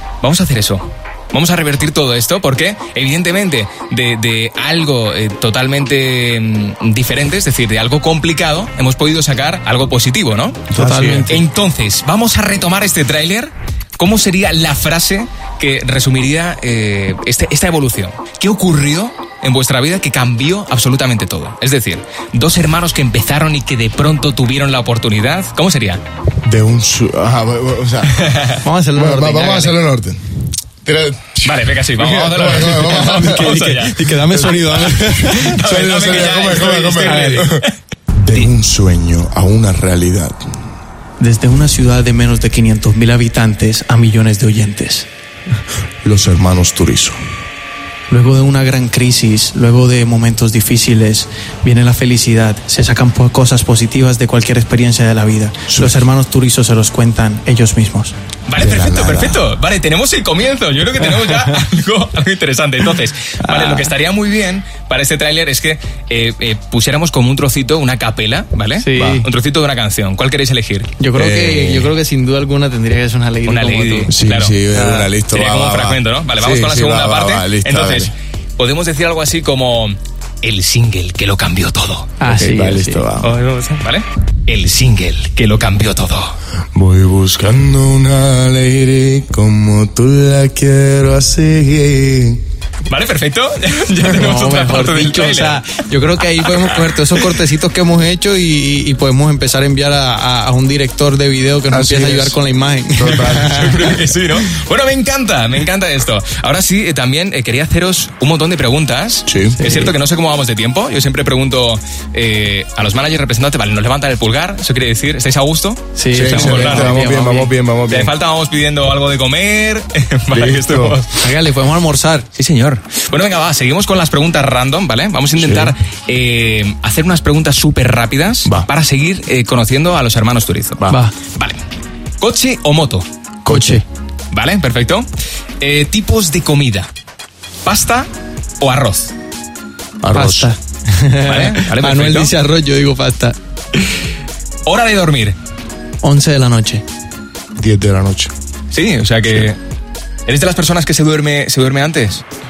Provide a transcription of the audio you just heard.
Vamos a hacer eso. Vamos a revertir todo esto porque, evidentemente, de, de algo eh, totalmente mm, diferente, es decir, de algo complicado, hemos podido sacar algo positivo, ¿no? Totalmente. Entonces, vamos a retomar este tráiler. ¿Cómo sería la frase que resumiría eh, este- esta evolución? ¿Qué ocurrió en vuestra vida que cambió absolutamente todo? Es decir, dos hermanos que empezaron y que de pronto tuvieron la oportunidad. ¿Cómo sería? De un... su- Ajá, bueno, bueno, o sea, Vamos a hacerlo. bueno, en va- orden, vamos ya, a hacerlo en orden. Tira- Vale, venga, sí, vamos, vamos a hacerlo. Vamos, vamos, vamos. Vamos Y allá. que, y que dame sonido. dame. Sonido, dame que sonido, ya come, estoy- come, estoy come. ready. De un sueño a una realidad. Desde una ciudad de menos de 500 mil habitantes a millones de oyentes. Los hermanos Turizo. Luego de una gran crisis, luego de momentos difíciles, viene la felicidad. Se sacan po- cosas positivas de cualquier experiencia de la vida. Los hermanos Turizo se los cuentan ellos mismos. Vale, De la perfecto, nada. perfecto. Vale, tenemos el comienzo. Yo creo que tenemos ya algo, algo interesante. Entonces, vale, lo que estaría muy bien para este tráiler es que eh, eh, pusiéramos como un trocito, una capela, ¿vale? Sí. Va. Un trocito de una canción. ¿Cuál queréis elegir? Yo creo, Eh. que, yo creo que sin duda alguna tendría que ser una ley Una ley. Sí, Claro. Ah, sí, de una, listo. Sería va, como va, un va. fragmento, ¿no? Vale, vamos Sí, con la sí, segunda va, va, parte. va, listo, Entonces, dale. podemos decir algo así como el single que lo cambió todo. Ah, Ok, sí, Oh. va, sí. listo, va. ¿Vale? El single que lo cambió todo. Voy buscando una lady como tú la quiero así. Vale, perfecto. ya tenemos No, otra parte mejor del dicho, o tráiler. sea, yo creo que ahí podemos coger todos esos cortecitos que hemos hecho y, y podemos empezar a enviar a, a- a un director de video que nos Así empiece a es. ayudar con la imagen. Total. Yo creo que sí, ¿no? Bueno, me encanta, me encanta esto. Ahora sí, eh, también eh, quería haceros un montón de preguntas. Sí. Es cierto que no sé cómo vamos de tiempo. Yo siempre pregunto eh, a los managers representantes, vale, nos levantan el pulgar. Eso quiere decir, ¿estáis a gusto? Sí, Sí, estamos excelente, volando. vamos bien, vamos bien, vamos Si hace bien. falta, vamos pidiendo algo de comer. para que Listo. estemos. Hágale, podemos almorzar. Sí, señor. Bueno, venga, va, seguimos con las preguntas random, ¿vale? Vamos a intentar eh, hacer unas preguntas súper rápidas Va. para seguir eh, conociendo a los hermanos Turizo. Va. Va. Vale. ¿Coche o moto? Coche. Vale, perfecto. Eh, tipos de comida. ¿Pasta o arroz? Arroz. Pasta. Vale, vale, ¿Eh? Manuel perfecto. dice arroz, yo digo pasta. Hora de dormir. 11 de la noche. 10 de la noche. Sí, o sea que... ¿Eres de las personas que se duerme, se duerme antes?